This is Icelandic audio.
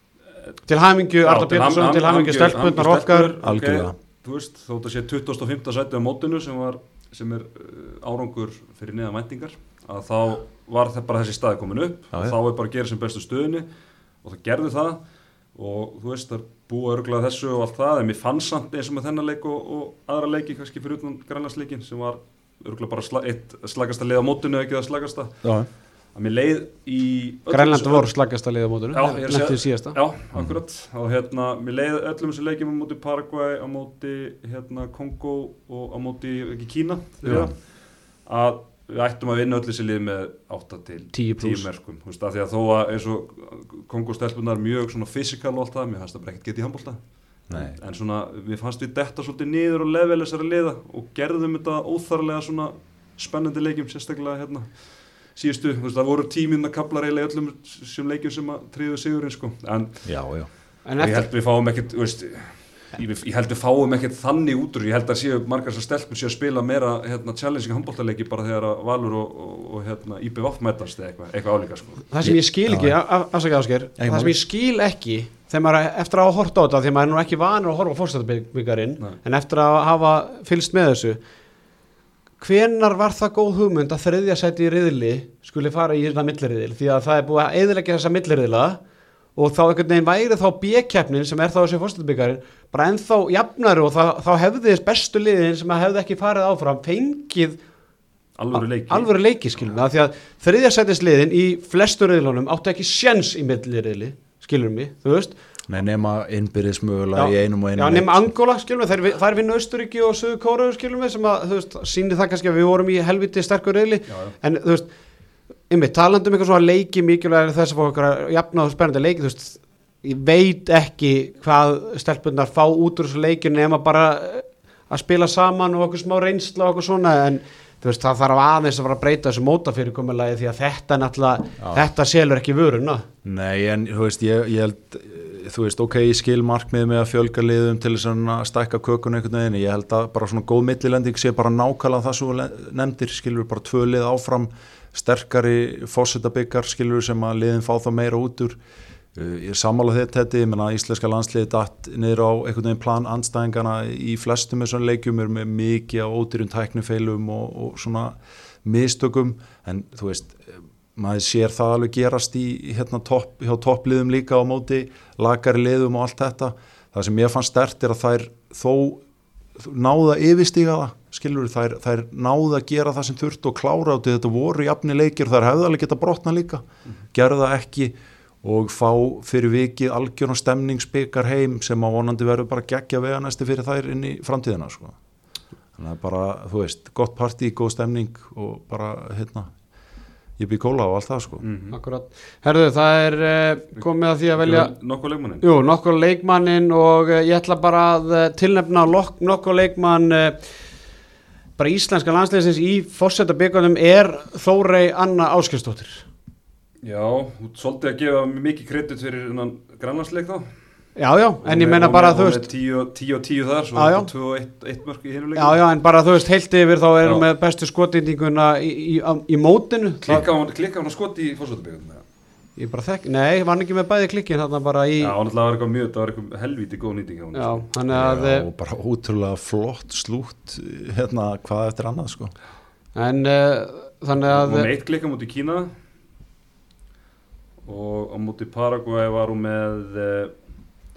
til hamingju Arda Pétursson, til hamingju stelpunnar okkar. Algjörlega. Þú veist, þótt að sé 25. sæti á mótinu sem, var, sem er uh, árangur fyrir neða væntingar að þá var það bara þessi staði komin upp. Þá er bara að gera sem bestu stöðunni og það gerði það og þú veist, það búa örgulega þessu og allt það en mér fann samt eins og með þennan leik og, og aðra leiki kannski fyrir utan grænlandsleikin sem var örgulega bara sla, eitt slagasta leið á mótinu ekki það slagasta Já, að mér leið í Grænland þessu- voru slagast að liða mótur Já, ég er að segja- lentið síðasta. Já, akkurat. Og hérna, mér leiði öllum þessu leikjum á móti Paraguay, á móti hérna, Kongo og á móti ekki Kína þriðja, að við ættum að vinna öll þessi lið með 8 til 10 plús. merkum þú veist, af því að þó að eins og Kongo stelpunar mjög svona fysikal og allt það mér fannst það bara ekkert getið í handbólta Nei. en svona, við fannst við detta svolítið niður og level þessari liða og gerðum þetta óþarlega svona spennandi leikjum sérstaklega hérna síðustu, þú veist, það voru tíminna kaplar eiginlega í öllum sem leikjum sem að tríðu sigurinn sko, en já, já. en ég eftir, held við fáum ekkert þú veist, ég, ég held við fáum ekkert þannig út úr, ég held að séu margar sem stelpur séu að spila meira hérna, challenging handbóltaleiki bara þegar að Valur og, og, og hérna, IBVF mætast eða eitthvað, eitthvað álíka sko. það sem ég skil ekki afsakið ásker, það sem ég skil ekki þegar maður er- eftir að hafa hort á þetta því maður er nú ekki vanur að horfa Nei. en eftir að hafa fylgst með þessu hvenar var það góð hugmynd að þriðja sæti í riðli skuli fara í þetta milliriðil því að það er búið að eðilegja þessa milliriðla og þá einhvern veginn væri þá bjökeppnin sem er þá þessi fórsetabíkarinn bara ennþá jafnari og það, þá hefði þess bestu liðin sem að hefði ekki farið áfram fengið alvöru leiki. alvöru leiki skilum við, af því að þriðja sætisliðin í flestu riðlunum áttu ekki sjens í milliriðli skilur mig, þú veist. Nei, nema innbyrðis mögulega í einum og einum já, nema Angola, skilum við, þær, vi- þær vinna Austuríki og Suðu Kóruðu, skilum við, sem að, þú veist, sýnir það kannski að við vorum í helviti sterkur reyðli, Já, já. en þú veist, ymmið, talandi um eitthvað svona leiki mikilvæg þess að fá okkar að jafna og spennandi leiki, þú veist, ég veit ekki hvað stelpunnar fá út úr þessu leikinu nema bara eh, að spila saman og okkur smá reynsla og okkur svona, en þú veist, það þarf aðeins að fara að breyta þessu mótafyrirkomulagi því að þetta náttúrulega, þetta selur ekki vöruna. Nei, en þú veist, ég, ég held, eh, þú veist, ok, ég skil markmið með að fjölga liðum til þess að stækka kökun einhvern veginn, ég held að bara svona góð millilending sé bara nákvæmlega það sem nefndir, skilur bara tvö lið áfram, sterkari fósitabyggar, skilur sem að liðin fá það meira út úr. Uh, Ég sammála þetta, þetta, ég menna íslenska landsliði datt niður á einhvern veginn plan anstæðingana í flestum þessum leikjum er með mikið á ódýrum tæknifeilum og, og svona mistökum, en þú veist, maður sér það alveg gerast í hérna topp, hjá toppliðum líka á móti lagari liðum og allt þetta. Það sem ég fann stert er að þær þó náða yfirstíga það skilur þær, þær náða að gera það sem þurft og klára átti þetta voru jafni leikir þær hefði alveg geta brotna líka gerðu það ekki og fá fyrir vikið algjörn og stemningsbyggar heim sem að vonandi verður bara geggja vega næsti fyrir þær inn í framtíðina sko. þannig að bara, þú veist, gott partí, góð stemning og bara, hérna ég byrja kóla og allt það sko Mhm. Akkurat. Herðu, það er uh, komið að því að velja nokkuð leikmannin Jú, nokkur leikmannin og uh, ég ætla bara að uh, tilnefna nokkur leikmann uh, bara íslenska landsleisins í fórseta byggunum er Þórey Anna Áskjöstóttir já, ert svolítið að gefa mikið kredit fyrir grannlandsleik þá. Já, já, en ég meina bara þú veist 10 og 10 þar, svo Já, já. 2 og 1 mörg í hinu Já, já, en bara þú veist heilt yfir þá erum með bestu skotindinguna í, í, í, í mótinu klikka hann að skoti í fórsvöldabíðum Ég bara þekk, nei, ég vann ekki með bæði klikkin þarna bara í Já, hann ætlaði að vera eitthvað mjög, það var eitthvað helvíti góð nýting hjá honum, Já, sko. þannig að Já, eh, og bara ótrúlega flott slútt hérna hvað eftir annað sko En uh, þannig Hún að var með eitt klikka múti Kína og á múti Paraguay var hún með uh,